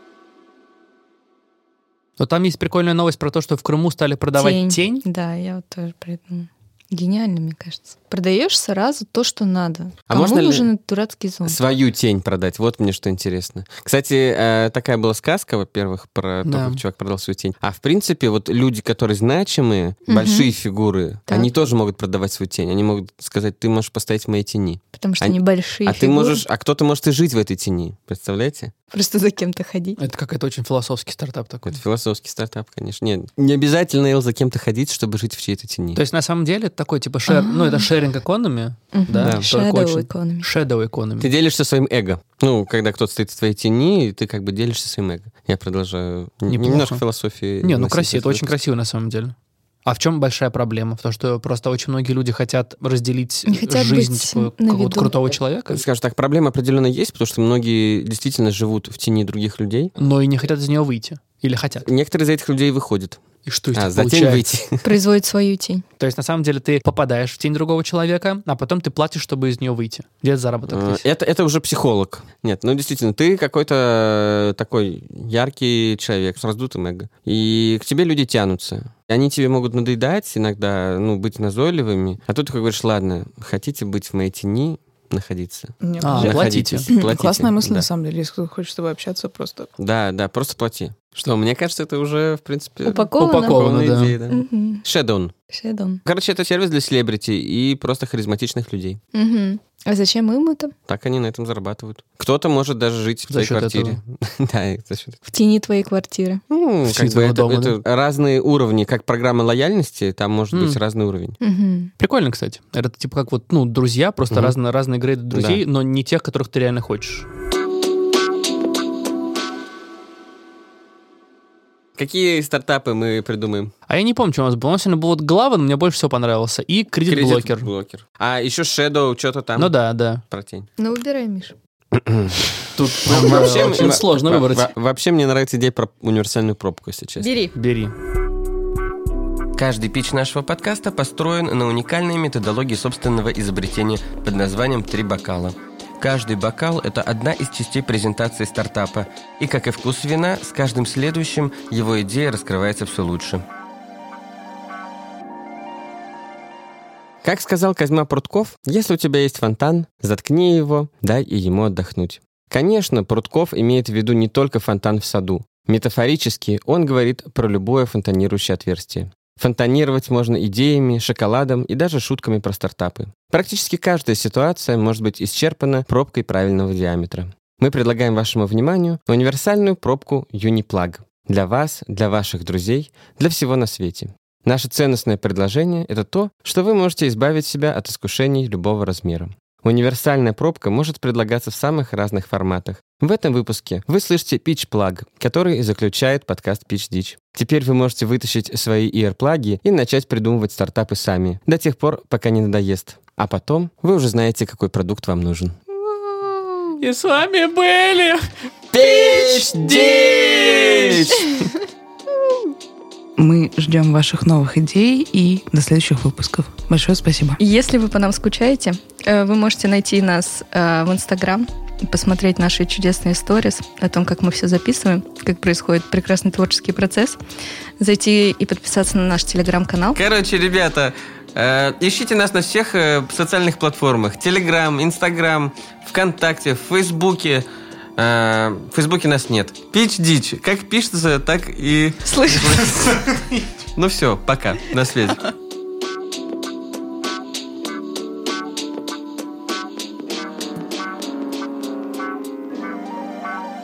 Но там есть прикольная новость про то, что в Крыму стали продавать тень. Да, я вот тоже придумала. Гениально, мне кажется. Продаешь сразу то, что надо. А Кому можно ли- нужен этот дурацкий зонт? Свою тень продать. Вот мне что интересно. Кстати, э, такая была сказка, во-первых, про то, Да. как чувак продал свою тень. А в принципе, вот люди, которые значимые, Мгм. большие фигуры, Так. они тоже могут продавать свою тень. Они могут сказать, ты можешь постоять в моей тени. Потому что А- они большие а ты фигуры. можешь, а кто-то может и жить в этой тени. Представляете? Просто за кем-то ходить. Это какой-то очень философский стартап такой. Это философский стартап, конечно. Нет, не обязательно, Эл, за кем-то ходить, чтобы жить в чьей-то тени. То есть на самом деле это такой типа шер... ну это шеринг экономи, Мгм. да, Да. только Shadow очень economy. shadow экономи. Ты делишься своим эго. Ну, когда кто-то стоит в твоей тени, и ты как бы делишься своим эго. Я продолжаю н- Неплохо. немножко философии. Не, ну вносить красиво, в это очень этот красиво на самом деле. А в чем большая проблема? В том, что просто очень многие люди хотят разделить Не хотят жизнь быть типа, на какого-то виду. крутого человека, выпуск. Скажем так, проблема определенно есть, потому что многие действительно живут в тени других людей. но и не хотят из нее выйти. Или хотят. Некоторые из этих людей выходят. И что из а, них за тень получается? выйти. Производит свою тень. То есть, на самом деле, ты попадаешь в тень другого человека, а потом ты платишь, чтобы из нее выйти. Где это заработок? Э, здесь? Это, это уже психолог. Нет, ну действительно, ты какой-то э, такой яркий человек с раздутым эго. И к тебе люди тянутся. И Они тебе могут надоедать иногда, ну, быть назойливыми. А тут ты как говоришь, ладно, хотите быть в моей тени, находиться. Не, А, подожди. Находитесь, М, платите. Классная мысль, Да. на самом деле. Если кто хочет с тобой общаться, просто Да, да, просто плати. Что, мне кажется, это уже, в принципе, Упаковано. упаковано. упакованная да. идея, да. Мгм. Shadown. Shadow. Короче, это сервис для селебрити и просто харизматичных людей. Мгм. А зачем им это? Так они на этом зарабатывают. Кто-то может даже жить в За своей счет квартире. Да, и за счет В тени твоей квартиры. Ну, В как сетевого бы это, дома, это разные уровни, как программа лояльности, там может быть М. разный уровень. Мгм. Прикольно, кстати. Это типа как вот, ну, друзья, просто Мгм. разно- разные грейды друзей, но не тех, которых ты реально хочешь. Какие стартапы мы придумаем? А я не помню, что у нас было. У нас сегодня был вот Главан, мне больше всего понравился, и Кредит-блокер. блокер. А еще Shadow, что-то там. Ну да, да. Про тень. Ну, выбирай, Миш. Тут Ну, вообще во- очень сложно во- выбрать. во- Вообще мне нравится идея про универсальную пробку, если честно. Бери. Бери. Каждый пич нашего подкаста построен на уникальной методологии собственного изобретения под названием «Три бокала». Каждый бокал – это одна из частей презентации стартапа. И, как и вкус вина, с каждым следующим его идея раскрывается все лучше. Как сказал Козьма Прутков, если у тебя есть фонтан, заткни его, дай и ему отдохнуть. Конечно, Прутков имеет в виду не только фонтан в саду. Метафорически он говорит про любое фонтанирующее отверстие. Фонтанировать можно идеями, шоколадом и даже шутками про стартапы. Практически каждая ситуация может быть исчерпана пробкой правильного диаметра. Мы предлагаем вашему вниманию универсальную пробку Uniplug. Для вас, для ваших друзей, для всего на свете. Наше ценностное предложение — это то, что вы можете избавить себя от искушений любого размера. Универсальная пробка может предлагаться в самых разных форматах. В этом выпуске вы слышите Pitch Plug, который заключает подкаст Pitch Ditch. Теперь вы можете вытащить свои earplugs и начать придумывать стартапы сами, до тех пор, пока не надоест. А потом вы уже знаете, какой продукт вам нужен. И с вами были... Pitch Ditch! Мы ждем ваших новых идей и до следующих выпусков. Большое спасибо. Если вы по нам скучаете, э, вы можете найти нас э, в Инстаграм, посмотреть наши чудесные сторис о том, как мы все записываем, как происходит прекрасный творческий процесс, зайти и подписаться на наш Телеграм-канал. Короче, ребята, э, ищите нас на всех э, социальных платформах. Телеграм, Инстаграм, ВКонтакте, в Фейсбуке. Э, в Фейсбуке нас нет. Пич дичь. Как пишется, так и... Слышишь? Ну все, пока. На связи.